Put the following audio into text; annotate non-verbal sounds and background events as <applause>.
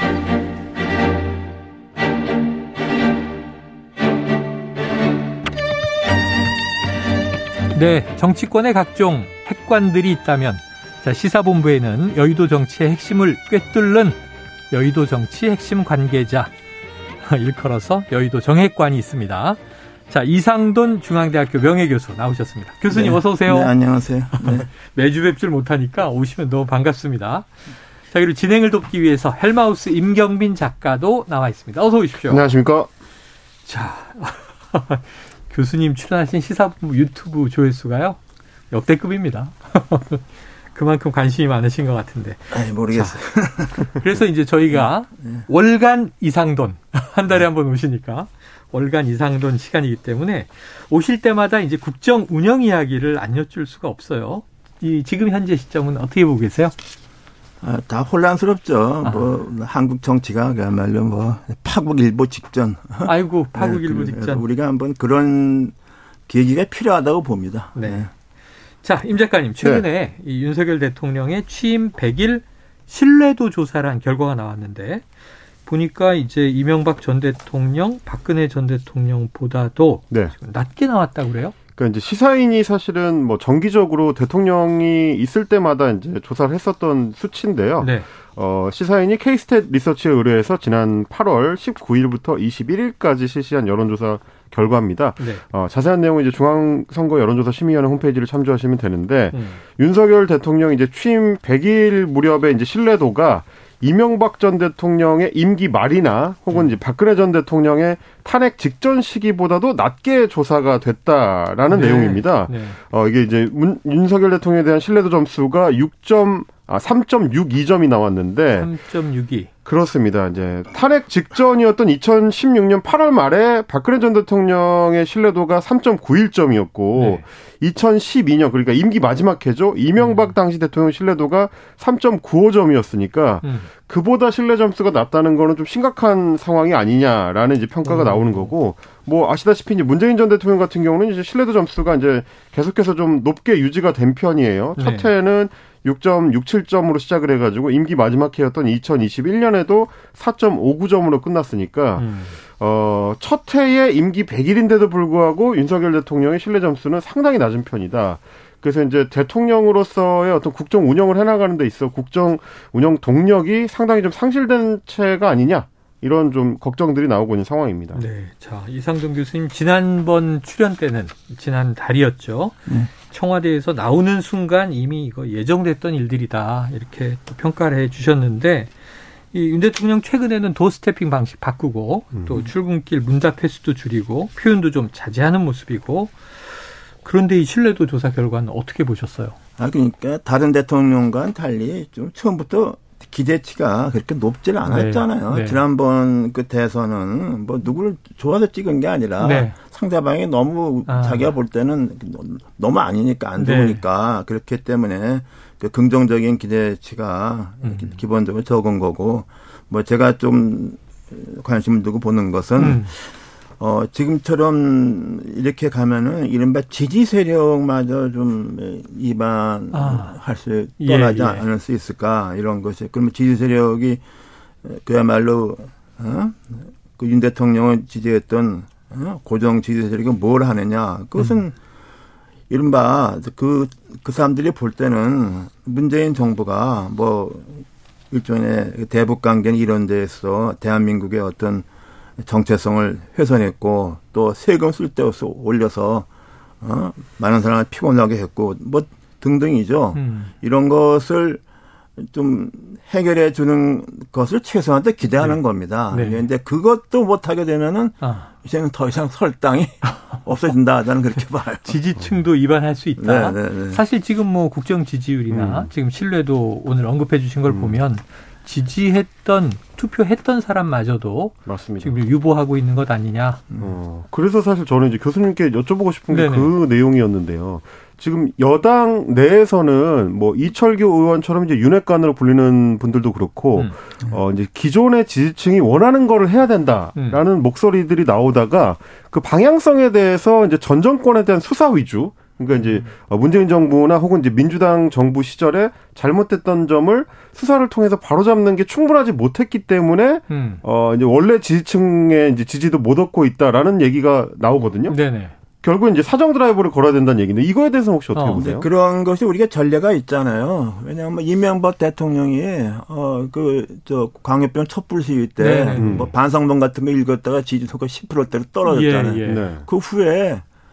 네, 정치권의 각종 핵관들이 있다면 자, 시사본부에는 여의도 정치의 핵심을 꿰뚫는 여의도 정치 핵심 관계자 <laughs> 일컬어서 여의도 정핵관이 있습니다. 자, 이상돈 중앙대학교 명예교수 나오셨습니다. 교수님 네, 어서 오세요. 네, 안녕하세요. 네. <laughs> 매주 뵙질 못하니까 오시면 너무 반갑습니다. 자, 그리고 진행을 돕기 위해서 헬마우스 임경빈 작가도 나와 있습니다. 어서 오십시오. 안녕하십니까? 자, <laughs> 교수님 출연하신 시사본부 유튜브 조회수가요 역대급입니다. 그만큼 관심이 많으신 것 같은데. 아이, 모르겠어요. <laughs> 그래서 이제 저희가 월간 이상돈 <laughs> 한 달에 한 번 오시니까 월간 이상돈 시간이기 때문에 오실 때마다 이제 국정 운영 이야기를 안 여쭐 수가 없어요. 이 지금 현재 시점은 어떻게 보고 계세요? 아, 다 혼란스럽죠. 뭐 한국 정치가 그야말로 뭐 파국 일보 직전. 아이고 <laughs> 파국 네, 일보 그- 직전. 우리가 한번 그런 계기가 필요하다고 봅니다. 네. 자, 임 작가님, 최근에 네. 이 윤석열 대통령의 취임 100일 신뢰도 조사란 결과가 나왔는데 보니까 이제 이명박 전 대통령, 박근혜 전 대통령보다도 네. 낮게 나왔다고 그래요? 그러니까 이제 시사인이 사실은 뭐 정기적으로 대통령이 있을 때마다 이제 조사를 했었던 수치인데요. 네. 어, 시사인이 K스탯 리서치에 의뢰해서 지난 8월 19일부터 21일까지 실시한 여론조사 결과입니다. 네. 어, 자세한 내용은 이제 중앙선거 여론조사 심의위원회 홈페이지를 참조하시면 되는데 음. 윤석열 대통령 이제 취임 100일 무렵에 이제 신뢰도가 이명박 전 대통령의 임기 말이나 혹은 이제 박근혜 전 대통령의 탄핵 직전 시기보다도 낮게 조사가 됐다라는 네. 내용입니다. 네. 어, 이게 이제 문, 윤석열 대통령에 대한 신뢰도 점수가 6점, 아, 3.62점이 나왔는데, 3.62. 그렇습니다. 이제 탄핵 직전이었던 2016년 8월 말에 박근혜 전 대통령의 신뢰도가 3.91점이었고, 네. 2012년, 그러니까 임기 마지막 해죠. 이명박 당시 대통령 신뢰도가 3.95점이었으니까, 음. 그보다 신뢰 점수가 낮다는 거는 좀 심각한 상황이 아니냐라는 이제 평가가 음. 나오는 거고 뭐 아시다시피 이제 문재인 전 대통령 같은 경우는 이제 신뢰도 점수가 이제 계속해서 좀 높게 유지가 된 편이에요. 네. 첫 해는 6.67점으로 시작을 해가지고 임기 마지막 해였던 2021년에도 4.59점으로 끝났으니까 음. 어, 첫 해에 임기 100일인데도 불구하고 윤석열 대통령의 신뢰 점수는 상당히 낮은 편이다. 그래서 이제 대통령으로서의 어떤 국정 운영을 해나가는 데 있어 국정 운영 동력이 상당히 좀 상실된 채가 아니냐 이런 좀 걱정들이 나오고 있는 상황입니다. 네. 자, 이상동 교수님 지난번 출연 때는 지난 달이었죠. 네. 청와대에서 나오는 순간 이미 이거 예정됐던 일들이다. 이렇게 또 평가를 해 주셨는데 이윤 대통령 최근에는 도스태핑 방식 바꾸고 또 출근길 문답 횟수도 줄이고 표현도 좀 자제하는 모습이고 그런데 이 신뢰도 조사 결과는 어떻게 보셨어요? 아, 그러니까 다른 대통령과는 달리 좀 처음부터 기대치가 그렇게 높지는 않았잖아요. 네, 네. 지난번 그 대선은 뭐 누구를 좋아서 찍은 게 아니라 네. 상대방이 너무 아. 자기가 볼 때는 너무 아니니까 안 네. 좋으니까 그렇기 때문에 그 긍정적인 기대치가 음. 기본적으로 적은 거고 뭐 제가 좀 관심을 두고 보는 것은 음. 어, 지금처럼 이렇게 가면은 이른바 지지 세력마저 좀 이반할 아. 수, 예, 떠나지 예. 않을 수 있을까, 이런 것이. 그러면 지지 세력이 그야말로, 어? 그 윤 대통령을 지지했던, 어? 고정 지지 세력이 뭘 하느냐. 그것은 음. 이른바 그, 그 사람들이 볼 때는 문재인 정부가 뭐 일종의 대북 관계는 이런 데에서 대한민국의 어떤 정체성을 훼손했고 또 세금 쓸데없이 올려서 어 많은 사람을 피곤하게 했고 뭐 등등이죠. 음. 이런 것을 좀 해결해 주는 것을 최소한테 기대하는 네. 겁니다. 네. 그런데 그것도 못 하게 되면은 아, 이제는 더 이상 설당이 <laughs> 없어진다. 저는 그렇게 봐요. <laughs> 지지층도 위반할 수 있다. 네, 네, 네. 사실 지금 뭐 국정 지지율이나 음. 지금 신뢰도 오늘 언급해 주신 걸 보면 지지했던 투표했던 사람마저도 맞습니다. 지금 유보하고 있는 것 아니냐. 어, 그래서 사실 저는 이제 교수님께 여쭤보고 싶은 게. 그 내용이었는데요. 지금 여당 내에서는 뭐 이철규 의원처럼 이제 윤핵관으로 불리는 분들도 그렇고 음. 어 이제 기존의 지지층이 원하는 거를 해야 된다라는 음. 목소리들이 나오다가 그 방향성에 대해서 이제 전 정권에 대한 수사 위주 그러니까 이제 어, 문재인 정부나 혹은 이제 민주당 정부 시절에 잘못됐던 점을 수사를 통해서 바로잡는 게 충분하지 못했기 때문에 음. 어 이제 원래 지지층의 이제 지지도 못 얻고 있다라는 얘기가 나오거든요. 네네. 결국 이제 사정 드라이브를 걸어야 된다는 얘기인데 이거에 대해서는 혹시 어떻게 어, 보세요? 그런 것이 우리가 전례가 있잖아요. 왜냐하면 이명박 대통령이 어 그 저 광역병 촛불 시위 때 네네. 뭐 반성문 같은 거 읽었다가 지지도가 10%대로 떨어졌잖아요. 예, 예. 네. 그 후에